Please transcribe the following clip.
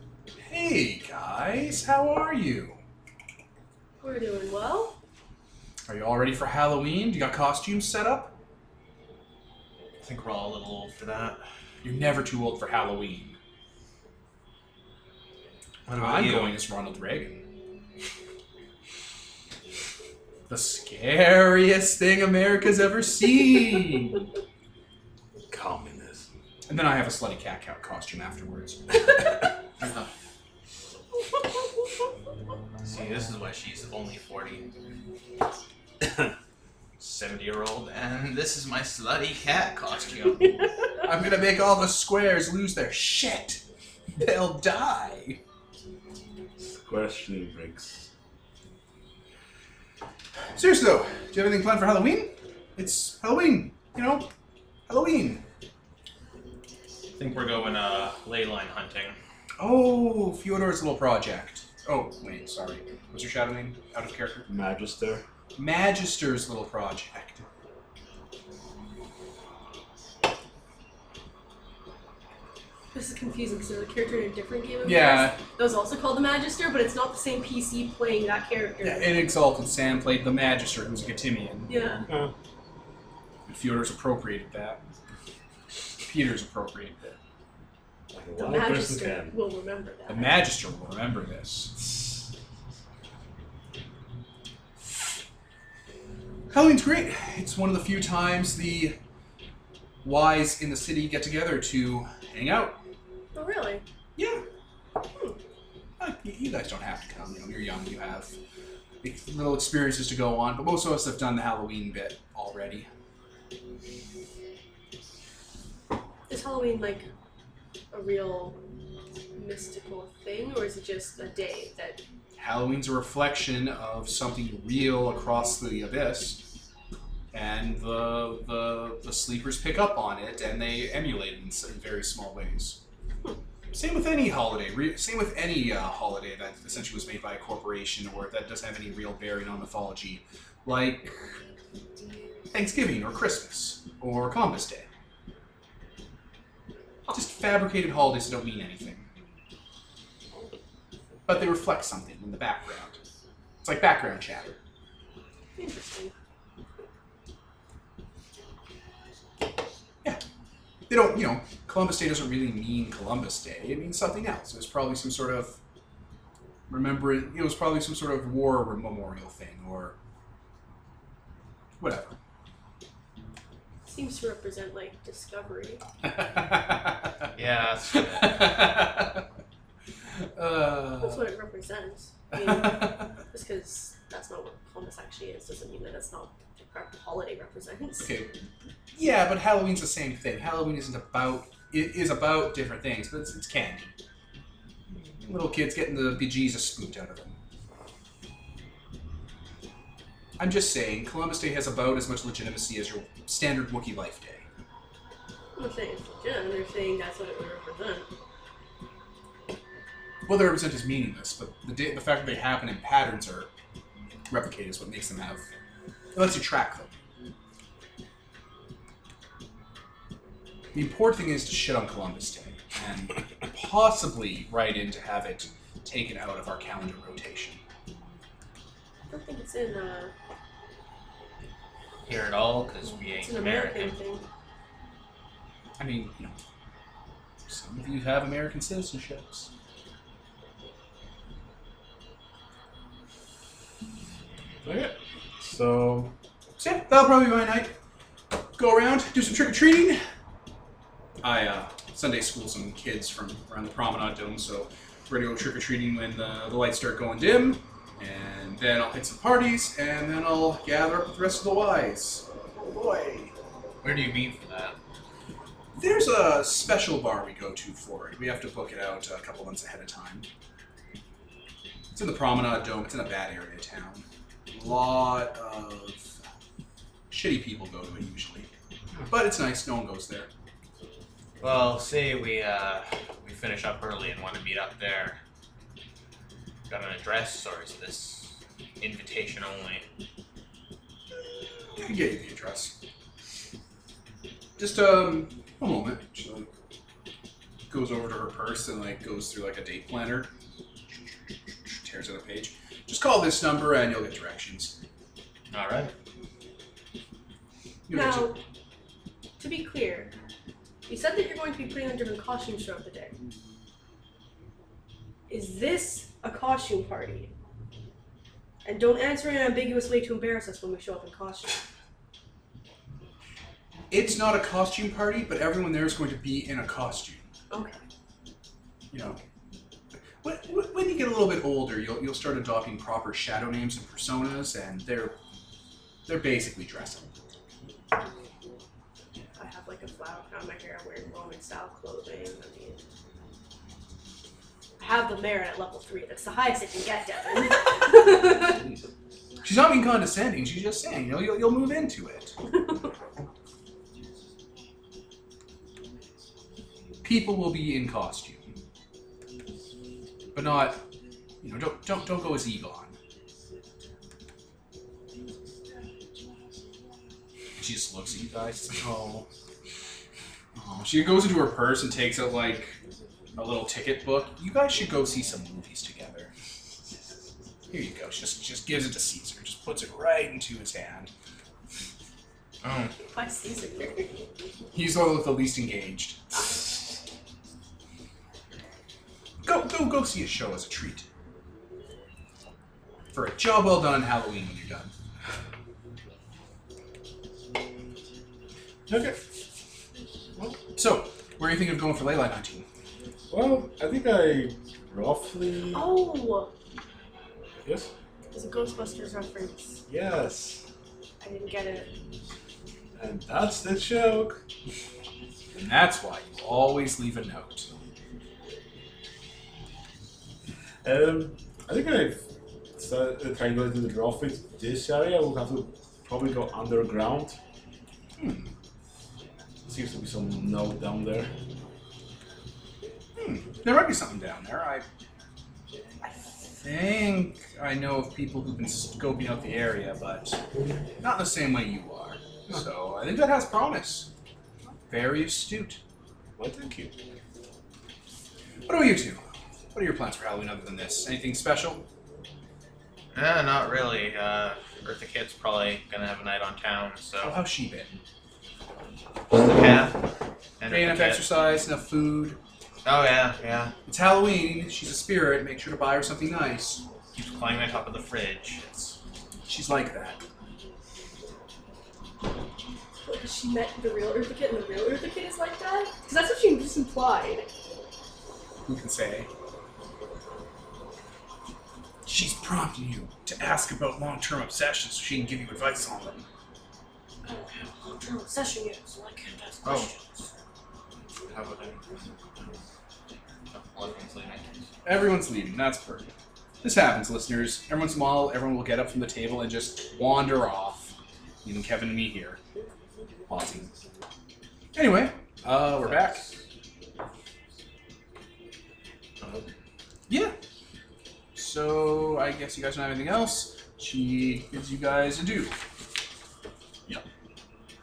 Hey, guys, how are you? We're doing well. Are you all ready for Halloween? Do you got costumes set up? I think we're all a little old for that. You're never too old for Halloween. What about I'm you? going as Ronald Reagan. the scariest thing America's ever seen! Communist. And then I have a slutty cat cow costume afterwards. See, this is why she's only 40. 70 year old, and this is my slutty cat costume. I'm gonna make all the squares lose their shit. They'll die. Square shooting bricks. Seriously though, do you have anything planned for Halloween? It's Halloween, you know? Halloween. I think we're going uh, ley line hunting. Oh, Fyodor's little project. Oh, wait, sorry. What's your shadow name? Out of character? Magister. Magister's little project. This is confusing because there's a character in a different game. Of Yeah, yours That was also called the Magister, but it's not the same PC playing that character. yeah, in Exalted, Sam played the Magister, who's a Gatimian. Yeah. Uh, And Fyodor's appropriated that. Peter's appropriated that. The one person Magister can. will remember The that. Magister will remember this. Halloween's great. It's one of the few times the wise in the city get together to hang out. oh, really? Yeah. Uh, you- You guys don't have to come. You know, you're young. You have ex- little experiences to go on. But most of us have done the Halloween bit already. Is Halloween like a real mystical thing, or is it just a day that? Halloween's a reflection of something real across the abyss, and the the, the sleepers pick up on it and they emulate it in s- in very small ways. Same with any holiday. Re- same with any uh, holiday that essentially was made by a corporation or that doesn't have any real bearing on mythology, like Thanksgiving or Christmas or Columbus Day. Just fabricated holidays that don't mean anything, but they reflect something in the background. It's like background chatter. Interesting. they don't, you know, Columbus Day doesn't really mean Columbus Day. It means something else. It was probably some sort of remember. It was probably some sort of war memorial thing or whatever. Seems to represent like discovery. Yeah, that's That's uh, what it represents. I mean, just because that's not what Columbus actually is doesn't mean that that's not what the correct holiday represents. okay. Yeah, but Halloween's the same thing. Halloween isn't about. It is about different things, but it's, it's candy. Little kids getting the bejesus spooked out of them. I'm just saying, Columbus Day has about as much legitimacy as your standard Wookiee Life Day. I'm not saying it's legitimate, they're saying that's what it would represent. Well, they represent as meaningless, but the, da- the fact that they happen in patterns are replicated is what makes them have. It lets you track them. The important thing is to shit on Columbus Day and possibly write in to have it taken out of our calendar rotation. I don't think it's in uh here at all because we it's ain't an American. American thing. I mean, you know, some of you have American citizenships. Okay. So So yeah, that'll probably be my night. Go around, do some trick or treating. I uh, Sunday school some kids from around the Promenade Dome, so we're gonna go trick or treating when the, the lights start going dim, and then I'll hit some parties, and then I'll gather up with the rest of the wise. Oh boy! Where do you meet for that? There's a special bar we go to for it. We have to book it out a couple months ahead of time. It's in the Promenade Dome. It's in a bad area of town. A lot of shitty people go to it usually, but it's nice. No one goes there. Well, say we uh, we finish up early and want to meet up there. Got an address, or is this invitation only? I can get you the address. Just um, a moment. She like, goes over to her purse and like goes through like a date planner. Tears out a page. Just call this number and you'll get directions. All right. You'll get to- Now to be clear, you said that you're going to be putting on different costumes throughout the day. Is this a costume party? And don't answer in an ambiguous way to embarrass us when we show up in costume. it's not a costume party, but everyone there is going to be in a costume. Okay. You know, when, when when you get a little bit older, you'll you'll start adopting proper shadow names and personas, and they're they're basically dressing. I have like a flower crown on my hair. I'm wearing Roman style clothing. I mean, I have the merit at level three. That's the highest it can get, Devin. She's not being condescending. She's just saying, you know, you'll, you'll move into it. People will be in costume, but not, you know, don't don't don't go as Egon. She just looks at you guys. It's like, oh. oh. She goes into her purse and takes out like a little ticket book. You guys should go see some movies together. Here you go. She just, just gives it to Caesar. Just puts it right into his hand. Oh, Why Caesar? He's the one with the least engaged. Go, go, go see a show as a treat. For a job well done on Halloween when you're done. okay. So, where are you thinking of going for Leyline hunting? Well, I think I roughly Oh, yes. it's a Ghostbusters reference. Yes. I didn't get it. And that's the joke. And that's why you always leave a note. Um, I think I've started triangulating the traffic. This area will have to probably go underground. Hmm. Seems to be some note down there. Hmm. Hmm. There might be something down there. I, I think I know of people who've been scoping out the area, but not in the same way you are. So I think that has promise. Very astute. Why, thank you. What about you two? What are your plans for Halloween other than this? Anything special? Eh, not really. Uh, Eartha Kid's probably gonna have a night on town, Oh, so how's she been? just the cat. And Enough Eartha Kitt. exercise, enough food. Oh yeah, yeah. It's Halloween. She's a spirit. Make sure to buy her something nice. Keeps climbing on top of the fridge. It's She's like that. What, has she met the real Eartha Kid and the real Eartha Kid is like that? Because that's what she just implied. Who can say? She's prompting you to ask about long-term obsessions so she can give you advice on them. I don't have a long-term obsession yet, so I can't ask Oh. questions. how about it? Oh, everyone's leaving. Everyone's leaving. That's perfect. This happens, listeners. Every once in a while, everyone will get up from the table and just wander off. Even Kevin and me here. Haunting. Anyway, uh, we're back. Yeah. So I guess you guys don't have anything else. She gives you guys a do. Yep.